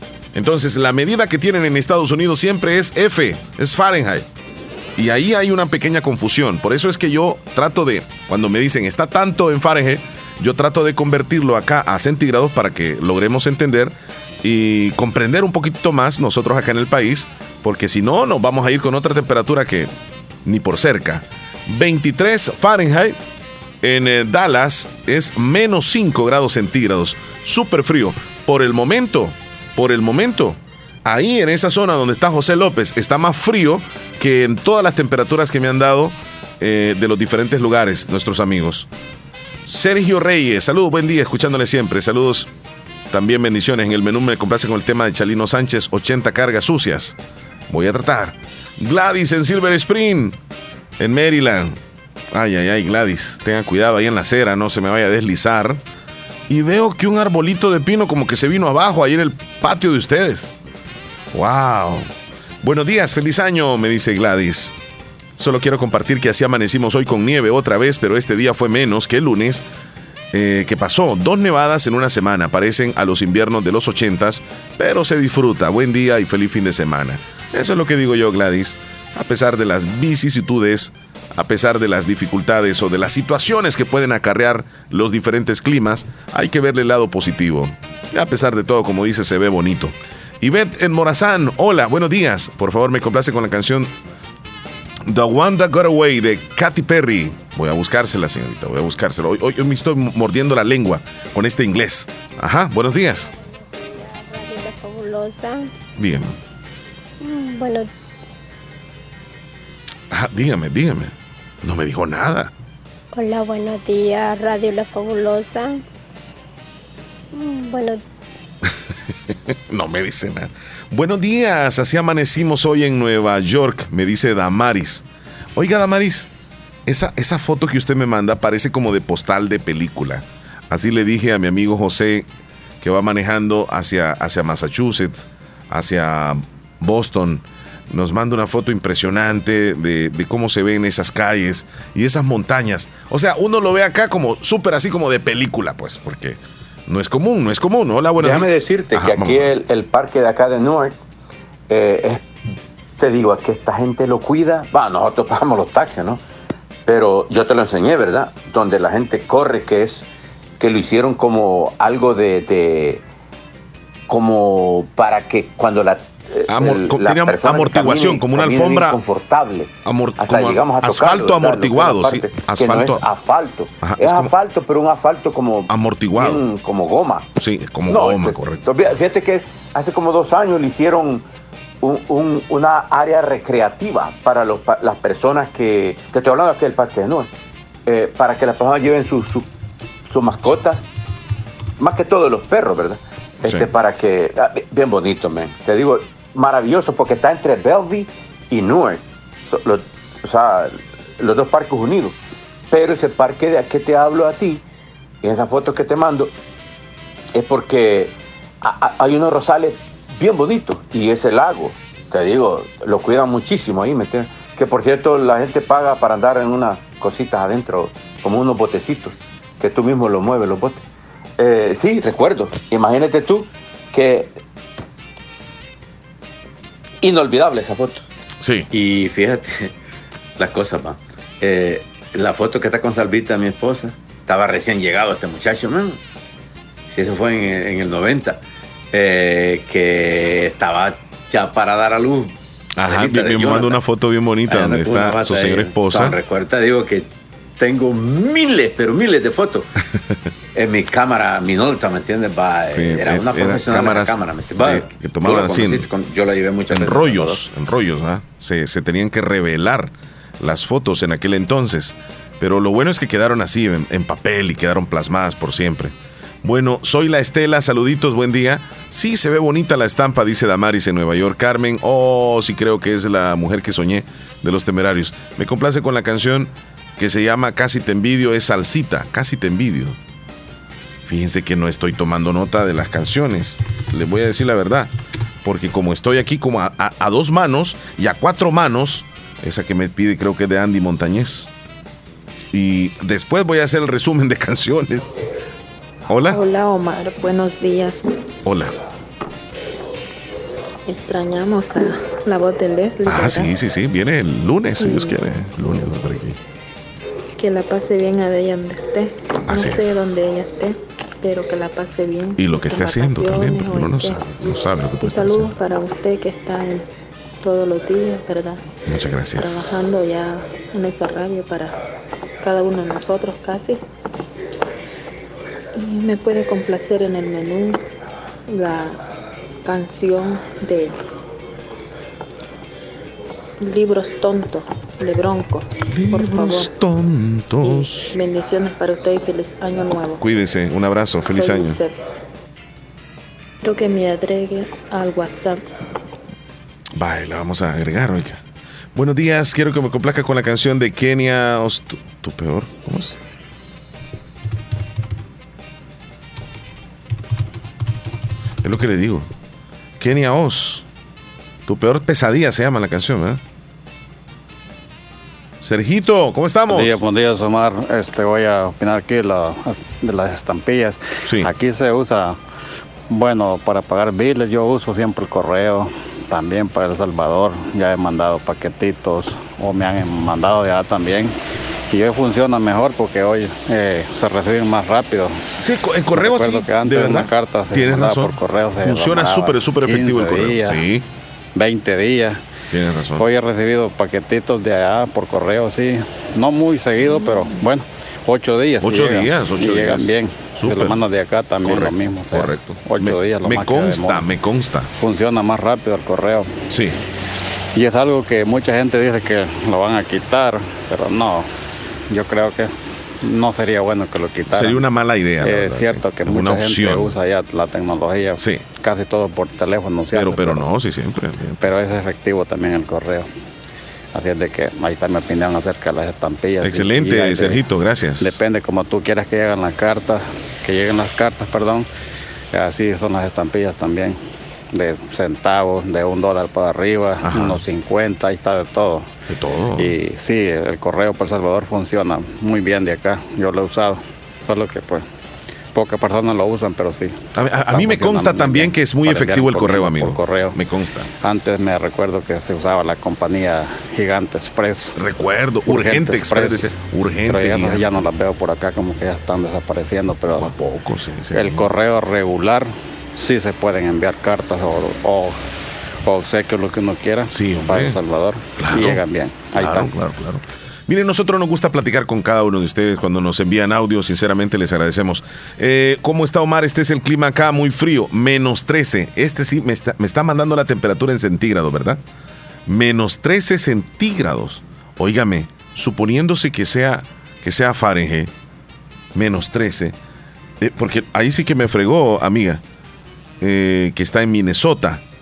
Entonces la medida que tienen en Estados Unidos siempre es F, es Fahrenheit. Y ahí hay una pequeña confusión. Por eso es que yo trato de, cuando me dicen está tanto en Fahrenheit, yo trato de convertirlo acá a centígrados para que logremos entender y comprender un poquito más nosotros acá en el país, porque si no, nos vamos a ir con otra temperatura que ni por cerca. 23 Fahrenheit en eh, Dallas es menos 5 grados centígrados, súper frío. Por el momento, por el momento, ahí en esa zona donde está José López está más frío que en todas las temperaturas que me han dado eh, de los diferentes lugares, nuestros amigos. Sergio Reyes, saludos, buen día, escuchándole siempre. Saludos, también bendiciones. En el menú me complace con el tema de Chalino Sánchez, 80 cargas sucias. Voy a tratar. Gladys en Silver Spring, en Maryland. Ay, ay, ay, Gladys, tenga cuidado ahí en la acera, no se me vaya a deslizar. Y veo que un arbolito de pino como que se vino abajo ahí en el patio de ustedes. ¡Wow! Buenos días, feliz año, me dice Gladys. Solo quiero compartir que así amanecimos hoy con nieve otra vez, pero este día fue menos que el lunes eh, que pasó. Dos nevadas en una semana, parecen a los inviernos de los ochentas, pero se disfruta. Buen día y feliz fin de semana. Eso es lo que digo yo, Gladys. A pesar de las vicisitudes, a pesar de las dificultades o de las situaciones que pueden acarrear los diferentes climas, hay que verle el lado positivo. A pesar de todo, como dice, se ve bonito. Ivette en Morazán, hola, buenos días. Por favor, me complace con la canción The One That Got Away de Katy Perry. Voy a buscársela, señorita, voy a buscársela. Hoy, hoy me estoy mordiendo la lengua con este inglés. Ajá, buenos días. fabulosa. Bien. Mm, bueno. Ajá, dígame, dígame. No me dijo nada. Hola, buenos días, Radio La Fabulosa. Mm, Bueno, no me dice nada. Buenos días, así amanecimos hoy en Nueva York, me dice Damaris. Oiga, Damaris, esa, esa foto que usted me manda parece como de postal de película. Así le dije a mi amigo José que va manejando hacia, hacia Massachusetts, hacia Boston. Nos manda una foto impresionante de, de cómo se ven esas calles y esas montañas. O sea, uno lo ve acá como súper así como de película, pues, porque no es común, no es común. Hola, buenos Déjame decirte Ajá, que aquí el, el parque de acá de Newark, eh, es- te digo, que esta gente lo cuida. Va, nosotros pagamos los taxis, ¿no? Pero yo te lo enseñé, ¿verdad? Donde la gente corre, que es que lo hicieron como algo de, de- como para que cuando la Amor- el- tiene persona amortiguación, como una alfombra confortable. amor- Hasta como llegamos a tocarlo, asfalto amortiguado, sí, asfalto. Es asfalto. Ajá, es es como- asfalto, pero un asfalto como amortiguado. bien como goma. Sí, como No, goma, este- correcto. Fíjate que hace como dos años le hicieron un- un- una área recreativa para los pa- las personas que. Te estoy hablando aquí del Parque de Nueva. eh, para que las personas lleven sus sus mascotas, más que todo los perros, ¿verdad? Este, Para que. ah, bi- Bien bonito. Te digo, maravilloso porque está entre Bellevue y Newark. So- lo- o sea, los dos parques unidos. Pero ese parque de que te hablo a ti, en esa foto que te mando, es porque hay unos rosales bien bonitos y ese lago, te digo, lo cuidan muchísimo ahí, ¿me entiendes? Que por cierto, la gente paga para andar en unas cositas adentro, como unos botecitos, que tú mismo los mueves, los botes. Eh, sí, recuerdo. Imagínate tú que inolvidable esa foto. Sí. Y fíjate, las cosas van. Eh, la foto que está con Salvita, mi esposa, estaba recién llegado este muchacho, man. Si eso fue en, en el 90, eh, que estaba ya para dar a luz. Ajá, me, me manda una foto bien bonita donde está su señora esposa. Recuerda, digo que tengo miles, pero miles de fotos. en mi cámara Minolta, ¿me entiendes? Va, Sí, era una eran profesional de cámaras cámara, ¿me entiendes? Va, que tomaban así yo la llevé muchas en veces. rollos, en rollos, ¿ah? se, se tenían que revelar las fotos en aquel entonces. Pero lo bueno es que quedaron así, en, en papel y quedaron plasmadas por siempre. Bueno, soy la Estela, saluditos, buen día. Sí, se ve bonita la estampa, dice Damaris en Nueva York. Carmen, oh, sí creo que es la mujer que soñé de los temerarios. Me complace con la canción que se llama Casi te envidio, es Salsita, Casi te envidio. Fíjense que no estoy tomando nota de las canciones. Les voy a decir la verdad. Porque como estoy aquí como a, a- a dos manos y a cuatro manos, esa que me pide creo que es de Andy Montañez. Y después voy a hacer el resumen de canciones. Hola. Hola Omar, buenos días. Hola. Extrañamos a la voz de Leslie. Ah, ¿verdad? sí, sí, sí. Viene el lunes, si Dios quiere. El lunes va a estar aquí. Que la pase bien a ella donde esté. Así no sé es. dónde ella esté, pero que la pase bien. Y lo que esté en haciendo también, porque uno no sabe, no sabe lo que puede estar saludos haciendo. para usted que está en todos los días, ¿verdad? Muchas gracias. Trabajando ya en esa radio para cada uno de nosotros casi. Y me puede complacer en el menú la canción de Libros Tontos de Bronco. Por favor. Libros tontos. Bendiciones para usted y feliz año nuevo. Cuídese, un abrazo, feliz Soy año. Quiero que me agregue al WhatsApp. Vale, la vamos a agregar, oiga. Buenos días, quiero que me complazca con la canción de Kenia Os- tu, tu peor. ¿Cómo es? Es lo que le digo. Kenia Oz. Tu peor pesadilla se llama la canción, ¿eh? Sergito, ¿cómo estamos? Buen día, buen día, Omar. Este, voy a opinar aquí de, la- de las estampillas. Aquí se usa, bueno, para pagar biles yo uso siempre el correo, también para El Salvador. Ya he mandado paquetitos o me han mandado ya también. Y hoy funciona mejor porque hoy eh, se reciben más rápido. Sí, en correo sí, que antes de verdad. carta se Tienes razón. por correo. se Funciona súper, súper efectivo el 15 correo. días, Sí. 20 días. Tienes razón. Hoy he recibido paquetitos de allá por correo, sí. No muy seguido, pero bueno, ocho días. Ocho llegan, días, y ocho llegan días. bien. Se Súper. lo mandan de acá también Correcto, lo mismo. o sea, correcto. Ocho Me- días lo me más consta, me consta. Funciona más rápido el correo. Sí. Y es algo que mucha gente dice que lo van a quitar, pero no. Yo creo que no sería bueno que lo quitaran. Sería una mala idea. Es cierto que mucha gente usa ya la tecnología. Sí. Casi todo por teléfono. Pero, pero, no, sí, siempre. Pero es efectivo también el correo. Así es de que ahí está mi opinión acerca de las estampillas. Excelente, Sergito, gracias. Depende como tú quieras que lleguen las cartas, que lleguen las cartas, perdón. Así son las estampillas también de centavos, de un dólar para arriba, unos 50, ahí está de todo. De todo. Y sí, el correo por Salvador funciona muy bien de acá, yo lo he usado, solo que pues pocas personas lo usan, pero sí. A, mí me consta también que es muy efectivo el correo, amigo. correo. Me consta. Antes me recuerdo que se usaba la compañía Gigante Express. Recuerdo, Urgente, Express. Urgente. Pero ya no, ya no, las veo por acá, como que ya están desapareciendo, pero... a poco, sí, El correo regular sí se pueden enviar cartas o, o, sé que lo que uno quiera para El Salvador y llegan bien. Ahí claro, Claro, claro. Miren, nosotros nos gusta platicar con cada uno de ustedes cuando nos envían audio, sinceramente les agradecemos. Eh, ¿Cómo está Omar? Este es el clima acá muy frío, menos 13. Este sí me está, me está mandando la temperatura en centígrados, ¿verdad? Menos 13 centígrados. Óigame, suponiéndose que sea, que sea Fahrenheit, menos 13, eh, porque ahí sí que me fregó, amiga. Eh, que está en Minnesota,